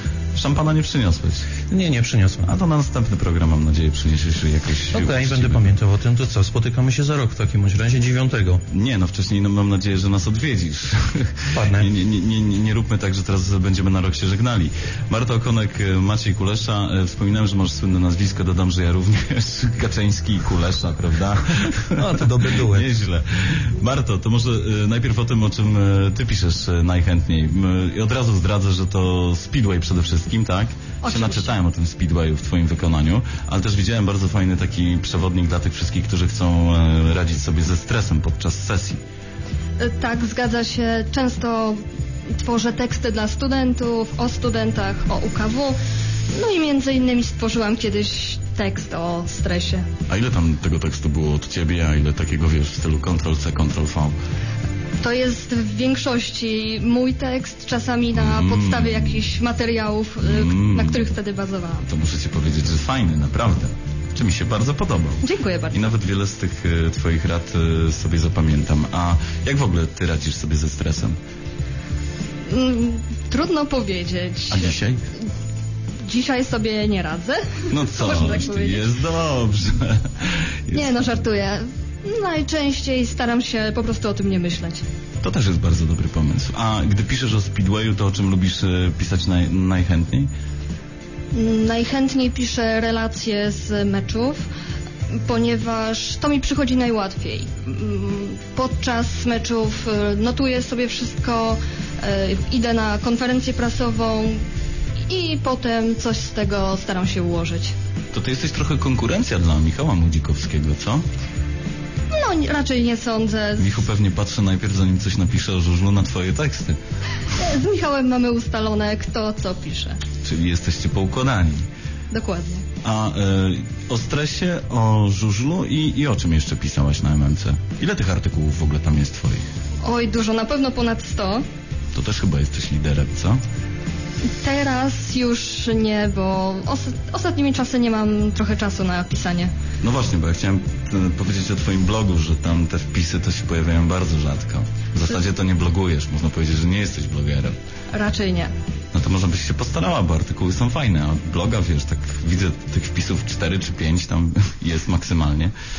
Szampana nie przyniosłeś. Nie, nie przyniosłem. A to na następny program, mam nadzieję, przyniesiesz jakoś... Okej, uczciwy. będę pamiętał o tym. To co, spotykamy się za rok w takim razie dziewiątego. Nie, no wcześniej no, mam nadzieję, że nas odwiedzisz. Wpadnę. Nie, nie, nie, nie, nie, róbmy tak, że teraz będziemy na rok się żegnali. Marta Okonek, e, Maciej Kulesza. E, Wspominałem, że masz słynne nazwisko, dodam, że ja również. Kaczyński i Kulesza, prawda? No, to dobry duet. Nieźle. Marto, to może e, najpierw o tym, o czym ty piszesz najchętniej. I od razu zdradzę, że to Speedway przede wszystkim. Wszystkim, tak? Się Oczywiście. naczytałem o tym speedwayu w twoim wykonaniu, ale też widziałem bardzo fajny taki przewodnik dla tych wszystkich, którzy chcą e, radzić sobie ze stresem podczas sesji. E, Tak, zgadza się. Często tworzę teksty dla studentów, o studentach, o UKW. No i między innymi stworzyłam kiedyś tekst o stresie. A ile tam tego tekstu było od ciebie, a ile takiego wiesz w stylu Ctrl-C, Ctrl-V? To jest w większości mój tekst, czasami na Mm. podstawie jakichś materiałów, y, Mm. na których wtedy bazowałam. To muszę ci powiedzieć, że fajny, naprawdę. Czy mi się bardzo podobał. Dziękuję bardzo. I nawet wiele z tych e, twoich rad e, sobie zapamiętam. A jak w ogóle ty radzisz sobie ze stresem? Mm, Trudno powiedzieć. A dzisiaj? Dzisiaj sobie nie radzę. No co, tak jest dobrze. Jest... Nie no, żartuję. Najczęściej staram się po prostu o tym nie myśleć. To też jest bardzo dobry pomysł. A gdy piszesz o Speedwayu, to o czym lubisz e, pisać naj, najchętniej? Najchętniej piszę relacje z meczów, ponieważ to mi przychodzi najłatwiej. Mm, Podczas meczów y, notuję sobie wszystko, y, idę na konferencję prasową i potem coś z tego staram się ułożyć. To ty jesteś trochę konkurencja dla Michała Mudzikowskiego, co? No raczej nie sądzę. Michu pewnie patrzy najpierw, zanim coś napisze o żużlu, na twoje teksty. Z Michałem mamy ustalone kto co pisze. Czyli jesteście poukładani. Dokładnie. A e, o stresie, o żużlu i, i o czym jeszcze pisałaś na MMC? Ile tych artykułów w ogóle tam jest twoich? Oj, dużo, na pewno ponad 100. To też chyba jesteś liderem, co? Teraz już nie, bo os ostatnimi czasy nie mam trochę czasu na pisanie. No właśnie, bo ja chciałem e, powiedzieć o twoim blogu, że tam te wpisy to się pojawiają bardzo rzadko. W zasadzie to nie blogujesz, można powiedzieć, że nie jesteś blogerem. Raczej nie. No to może byś się postarała, bo artykuły są fajne, a bloga, wiesz, tak widzę tych wpisów 4 czy 5 tam jest maksymalnie.